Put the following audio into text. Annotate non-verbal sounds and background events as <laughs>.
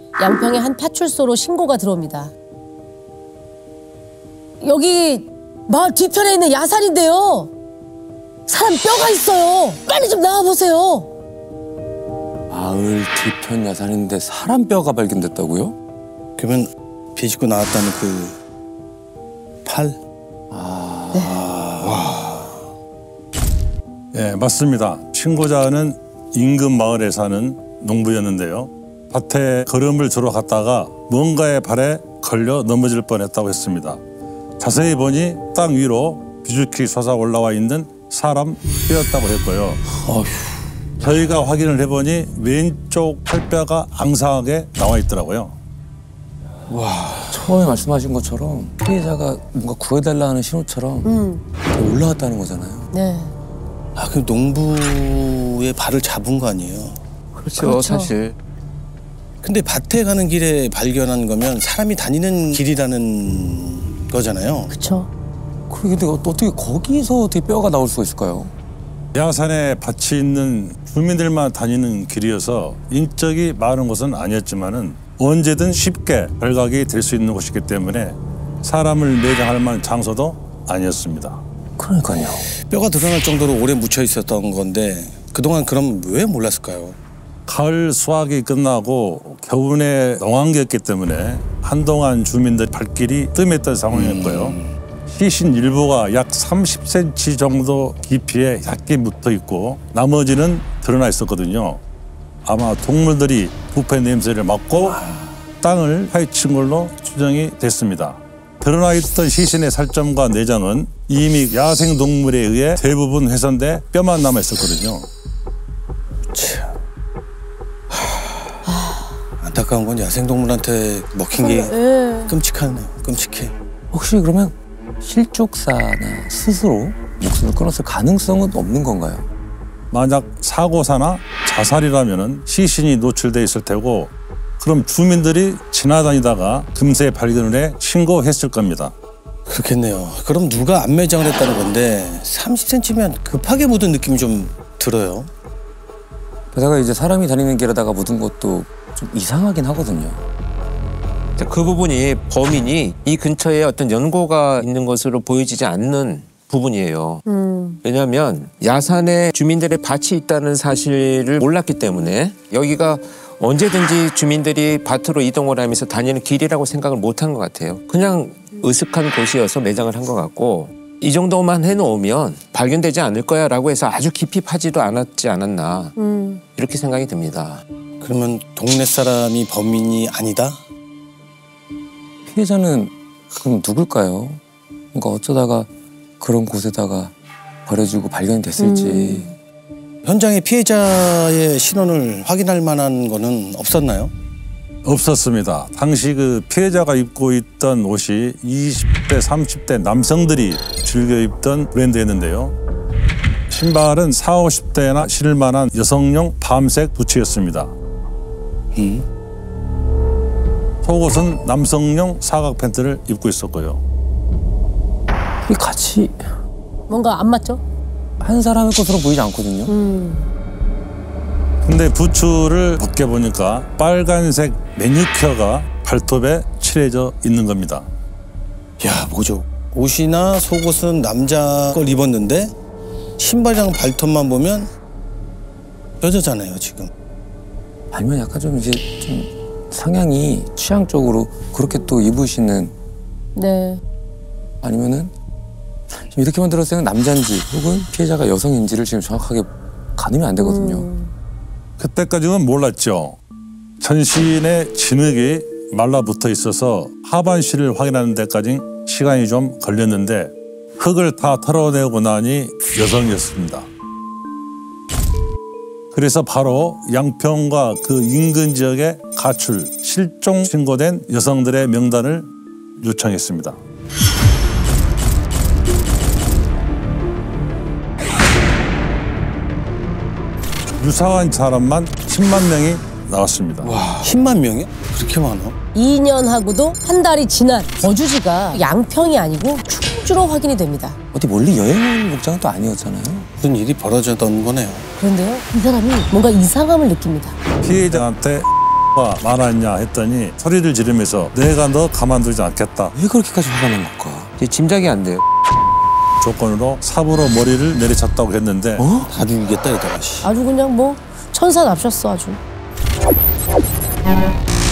양평의 한 파출소로 신고가 들어옵니다. 여기 마을 뒤편에 있는 야산인데요. 사람 뼈가 있어요. 빨리 좀 나와보세요. 마을 뒤편 야산인데 사람 뼈가 발견됐다고요? 그러면 비집고 나왔다는 그 팔? 예, 맞습니다. 신고자는 인근 마을에 사는 농부였는데요. 밭에 걸음을 주러 갔다가 뭔가의 발에 걸려 넘어질 뻔했다고 했습니다. 자세히 보니 땅 위로 비죽히 솟아 올라와 있는 사람 뼈였다고 했고요. 저희가 확인을 해보니 왼쪽 팔뼈가 앙상하게 나와 있더라고요. 처음에 말씀하신 것처럼 피해자가 뭔가 구해달라는 신호처럼 음, 올라왔다는 거잖아요. 네. 아, 그 농부의 발을 잡은 거 아니에요? 그렇죠, 그렇죠. 사실. 근데 밭에 가는 길에 발견한 거면 사람이 다니는 길이라는 거잖아요. 그게 근데 어떻게 거기서 어떻게 뼈가 나올 수가 있을까요? 야산에 밭이 있는 주민들만 다니는 길이어서 인적이 많은 곳은 아니었지만은 언제든 쉽게 발각이 될 수 있는 곳이기 때문에 사람을 매장할 만한 장소도 아니었습니다. 그러니까요. 뼈가 드러날 정도로 오래 묻혀 있었던 건데 그동안 그럼 왜 몰랐을까요? 가을 수확이 끝나고 겨우내 농한기였기 때문에 한동안 주민들 발길이 뜸했던 상황이었고요. 시신 일부가 약 30cm 정도 깊이에 얇게 묻어 있고 나머지는 드러나 있었거든요. 아마 동물들이 부패 냄새를 맡고 땅을 파헤친 걸로 추정이 됐습니다. 드러나 있던 시신의 살점과 내장은 이미 야생 동물에 의해 대부분 훼손돼 뼈만 남아 있었거든요. 안타까운 건 야생 동물한테 먹힌 게 예. 끔찍하네요. 끔찍해. 혹시 그러면 실족사나 스스로 목숨을 끊었을 가능성은 없는 건가요? 만약 사고사나 자살이라면 시신이 노출돼 있을 테고 그럼 주민들이 지나다니다가 금세 발견을 해 신고했을 겁니다. 그렇겠네요. 그럼 누가 안매장을 했다는 건데 30cm면 급하게 묻은 느낌이 좀 들어요. 게다가 이제 사람이 다니는 길에다가 묻은 것도 좀 이상하긴 하거든요. 자, 그 부분이 범인이 이 근처에 어떤 연고가 있는 것으로 보여지지 않는 부분이에요. 음, 왜냐하면 야산에 주민들의 밭이 있다는 사실을 몰랐기 때문에 여기가 언제든지 주민들이 밭으로 이동을 하면서 다니는 길이라고 생각을 못한 것 같아요. 그냥 으슥한 곳이어서 매장을 한 것 같고 이 정도만 해놓으면 발견되지 않을 거야 라고 해서 아주 깊이 파지도 않았지 않았나 음. 이렇게 생각이 듭니다. 그러면 동네 사람이 범인이 아니다? 피해자는 그럼 누굴까요? 그러니까 어쩌다가 그런 곳에다가 버려지고 발견이 됐을지 현장에 피해자의 신원을 확인할 만한 거는 없었나요? 없었습니다. 당시 그 피해자가 입고 있던 옷이 20대, 30대 남성들이 즐겨 입던 브랜드였는데요. 신발은 4, 50대나 신을 만한 여성용 밤색 부츠였습니다. 속옷은 남성용 사각 팬츠를 입고 있었고요. 이 같이 뭔가 안 맞죠? 한 사람의 것으로 보이지 않거든요. 음. 근데 부츠를 벗겨보니까 빨간색 매니큐어가 발톱에 칠해져 있는 겁니다. 야, 뭐죠? 옷이나 속옷은 남자 걸 입었는데 신발이랑 발톱만 보면 여자잖아요, 지금. 아니면 약간 좀 이제 좀 성향이 취향 적으로 그렇게 또 입으시는 네. 아니면은 이렇게 만 들었을 때는 남자인지 혹은 피해자가 여성인지를 지금 정확하게 가늠이 안 되거든요. 음. 그때까지는 몰랐죠. 전신에 진흙이 말라붙어 있어서 하반신을 확인하는 데까지 시간이 좀 걸렸는데 흙을 다 털어내고 나니 여성이었습니다. 그래서 바로 양평과 그 인근 지역에 가출, 실종 신고된 여성들의 명단을 요청했습니다. 유사한 사람만 10만 명이 나왔습니다. 10만 명이요? 그렇게 많아? 2년하고도 한 달이 지난 거주지가 양평이 아니고 충주로 확인이 됩니다. 어디 멀리 여행 온 목장은 또 아니었잖아요. 무슨 일이 벌어졌던 거네요. 그런데요, 이 사람이 뭔가 이상함을 느낍니다. 피해자한테 <laughs> 가 많았냐 했더니 소리를 지르면서 내가 너 가만두지 않겠다 왜 그렇게까지 화가 난 걸까? 이제 짐작이 안 돼요. 조건으로 삽으로 머리를 내리쳤다고 했는데 어? 다 죽이겠다 이다가 씨. 아주 그냥 뭐 천사 납셨어 아주.